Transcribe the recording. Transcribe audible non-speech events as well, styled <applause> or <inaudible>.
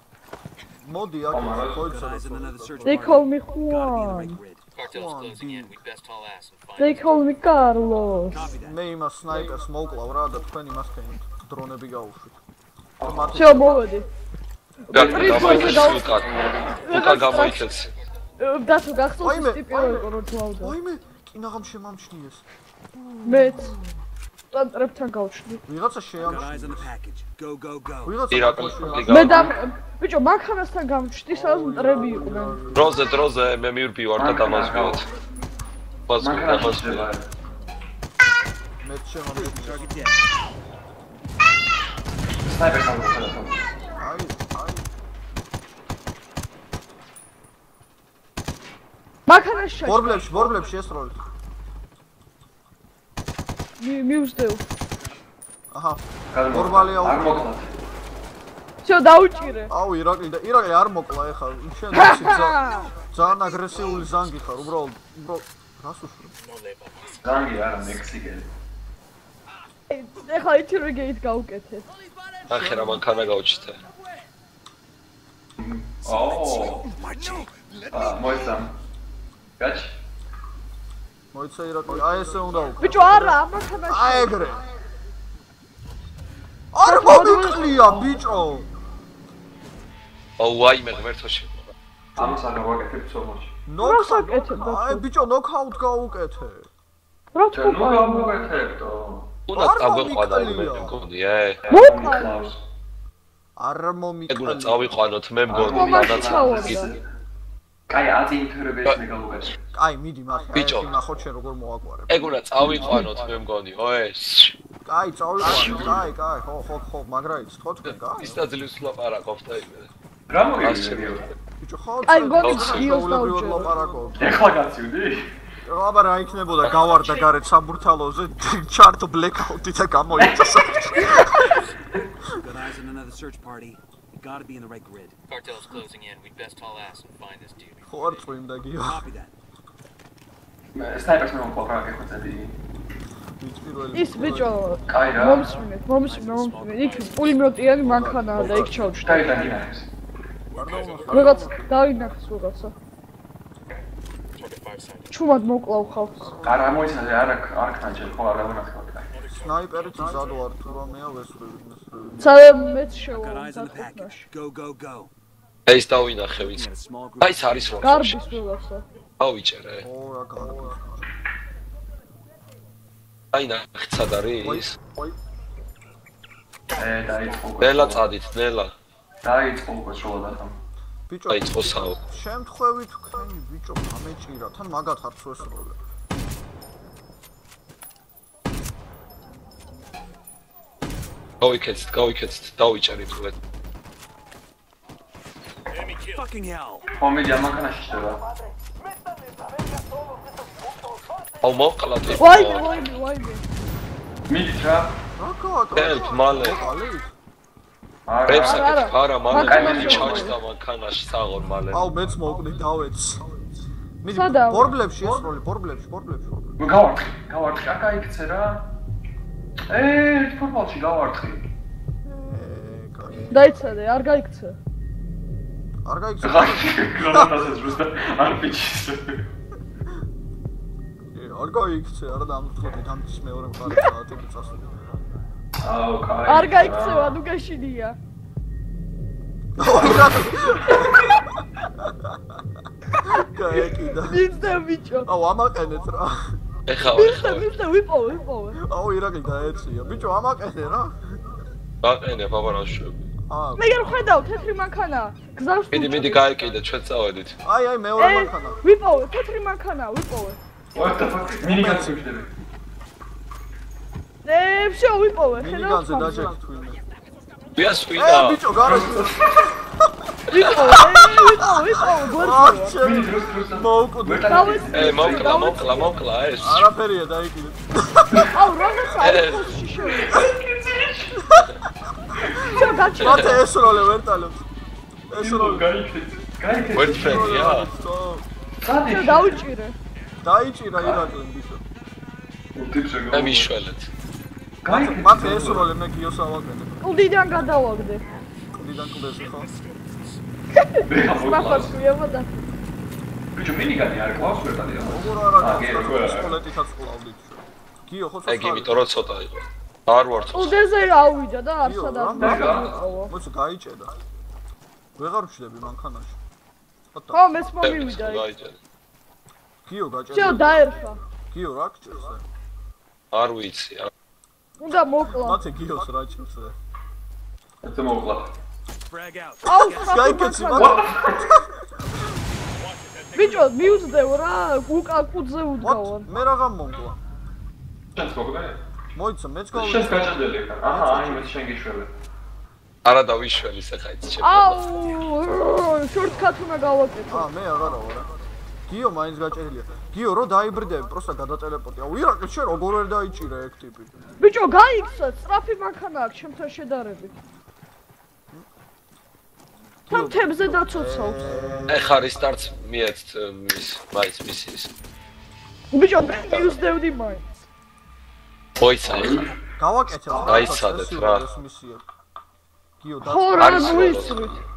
მოდი აქ ხოიცე. They call me Juan. They call me Carlos. მე იმას სნაიპერს მოვკლავ რა და თქვენ იმას ქენით. დრონები გავუშვით. შე მოვედი. და გამოიჩეს. უკა გამოიჩეს. და თუ გახსოვს ტიპი როგორ ჩავდა. ოიმე, კინაღამ შემამჩნიეს. მეც. ტანტრებთან გავჩნდი. ვიღაცა go. ვიღაცა მე და ბიჭო მანქანასთან გამჩნდი, სადაც მტრები იყვნენ. დროზე დროზე მე მივირბივარ და შევა მეც შემამჩნიეს Target dead. სნაიპერს ამბობ აი აი. მანქანაში ბორბლებში ბორბლებში ესროლით მივსდევ. აჰა. ნორმალია არ მოკლა. შო დაუჭირე. აუ ირაკლი და ირაკლი არ მოკლა ეხლა. შენ <laughs> ძალიან აგრესიული ზანგი ხარ, უბრალოდ უბრალოდ რას უშვრე? ზანგი არა მექსიკელი. ეხლა იჩი რომ გეით გავუკეთე. ახერა მანქანა გავუჩიტე. აო. მოიცა. გაჩი. მოიცა ირაკლი აი ესე უნდა უკ ბიჭო არა, ამანქანაში. აი ეგრე არ მომიკლია ბიჭო აუ ვაიმე ღმერთო შე ამას არ გავაკეთებ გაკეთებ, ბაჭო? აი ბიჭო ნოქაუტ გაუკეთე რა თქმა ნუ უნდა. გავაკეთებდო უნდა წავიყვანა მე მომიკლია. მგონი ე მოფალ. არ ეგ უნდა მომიკლია წავიყვანოთ მე მგონი ჩავარდა. კაი აზი ინტერვიუს მე გავუკეთე აი მიდი მახე ბიჭო. ნახოთ შენ როგორ მოაგვარებ ეგ უნდა წავიყვანოთ მე მგონი ოე კაი წავიყვანე კაი კაი ხო ხო ხო მაგრა იცი ხო თქვენ კაი. ის დაძლევს ლაპარაკობ და იმე რა მოგიგე ბიჭო ხო აი, გონი ხო, გიოს ჩვეულებრივად დავჯერე. ლაპარაკობ. ეხლა გაცივდი. აბა რა იქნებოდა? გავარდა გარეთ საბურთალოზე ჩარტ ბლეკაუტი და გამოიწა Got eyes on another search party. You gotta be in the right grid. Cartel's closing in. We'd best haul ass and find this dude. ხო არ წვიმდა გიო Copy that. სნაიპერს მე მოყვა რა გეხვეწები ის ბიჭო კაი რა მომსმინეთ, მომსმინეთ, მომსმინეთ. იქ პულიმეტიანი მანქანაა და იქ ჩავჭდა. კაი დაგინახეს რაღაც დაინახეს რაღაცა. Ჩუმად მოკლავ ხალხს. არ ამოიცა არა არ ქანჩე ხო არ დავინახე სნაიპერით ზად ვარ თუ რამეა ვესწრები საერთოდ დათხოვნაში. package. Go, go, go. ეს დავინახე ვიცი აი ეს არის რა გარბის რაღაცა. ავიჭერე ო რა კარგი აი ნახეთ სად არის ой ე დაიწყო ნელა წადით ნელა. დაიწყო უკვე შოლა დათომ ბიჭო დაიწყო საო. შემთხვევით თქვენი ბიჭო გამეჭირა თან მაგათ არც ვესროლე გავიქეცთ გავიქეცთ დავიჭერით Fucking hell. ხომიდი ამანქანაში შდება აუ მოყლათ ეს ვაიმე, ვაიმე, ვაიმე. მიდით რა რა გააკეთე ელფ მალე. არა რებსაკეთ არა. არა მალე მანქანაში მე ჩაჭდა მანქანაში საღორ მალე. აუ მეც მოკნი დავეც. მიდი ბორბლებში ესროლი ბორბლებში ბორბლებში. გავართხი გავართხი აკა იქცე რა ე ფუტბოლში გავართხი ე კარგი დაიცადე, არ გაიქცე. არ გაიქცე. ხა გრანატასაც რუსდა არ პიჩის ე, არ გაიქცე არა დამთხოდი დამთის მეორე მხარე საათი წასული აუ კაი არ გაიქცე, ანუ გაშინია. გაეკიდა. მიცდე ბიჭო. აუ ამაყენეთ რა ეხავ ეხავ მიხტა ვიპოვე ვიპოვე. აუ ირაკი გაეწია ბიჭო ამაყენე რა. აყენე ბაბა რა შეგვი მე გერ ხედავ თეთრი მანქანა. გზავს მიდი მიდი გაიკიდე ჩვენ წავედით. აი აი მეორე მანქანა. ვიპოვე თეთრი მანქანა ვიპოვე. What the fuck? მინიგანს ვიჭდები ე შო ვიპოვე ხედავ მინიგანზე დაჭერ თვინე ვიას ვიდა ე ბიჭო გარაჟი <laughs> ვიყო, ვიყო, ვიყო, მოუკვდი დავეცი. ე მოკლა მოკლა მოკლა ეს არაფერია დაიკიდე აუ, ე. არის შევიდა. შენ გაჩერდა. მათე ეს როლე ვერ ტალებს ეს როლე გაიქეთ გაიქეთ ვერტფენია ხადი შენ დაუჭირე. დაიჭირა ირაკლი ბიჭო ტიპზე მე მიშველეთ გაიქეთ მათე ეს როლე მე გიოს ავაკეთებ კლდიდან გადავაგდე. დიდან კლდეს ხო მე მაგას ამოყავს ქვია და ბიჭო მინიგანი არ ყავს ვერტალია როგორ არა აა, კი, როგორ არა. სკოლეთითაც ყლავდით გიო ხო ეგ იმიტომ რომ ცოტა იყო არ ვარ ცოტა კლდეზე ავიდა და არ დაყავა. მოიცა გაიჭედა ვეღარ ვშლები მანქანაში ხო, მეც მომივიდა. იქ. დაიჯერე გიო შენ გაჭედა დაერხა. გიო რა გჭირს არ ვიცი უნდა მოკლა. მათე გიოს რა ჭირს ე? ეს მოყლა აუ, გაიქეცი მათე ბიჭო, მიუძდევ რა, უკა კუძზე უდგავარ. მე რაღა მომკლა შენს მოგდა მოიცა მეც შენს გავიქცე გაჭადელი ხარ. აჰა აი მე შენ გიშველი. არა დავიშველი ახლა იცი ჩემ აუ, შორტკატ უნდა გავაკეთო. აა მე აღარა ვარ გიო მაინც გაჭერილია გიო რო დაიბრდები პროსტა გადატელეპორტი. აუ ირაკლი შენ როგორ ვერ დაიჭირე ეგ ტიპი? ბიჭო, გაიქცა, სწრაფი მანქანა აქვს ჩემთან შედარებით. თან თებზე დაცოცავს. ეხა რისტარტს მიეცთ მის მაიც მისის ბიჭო, მე მიუძდევდი მაინც. მოიცა ეხა გავაკეთე რა. ეს მისია გიო ხო, და რა მოიცრით.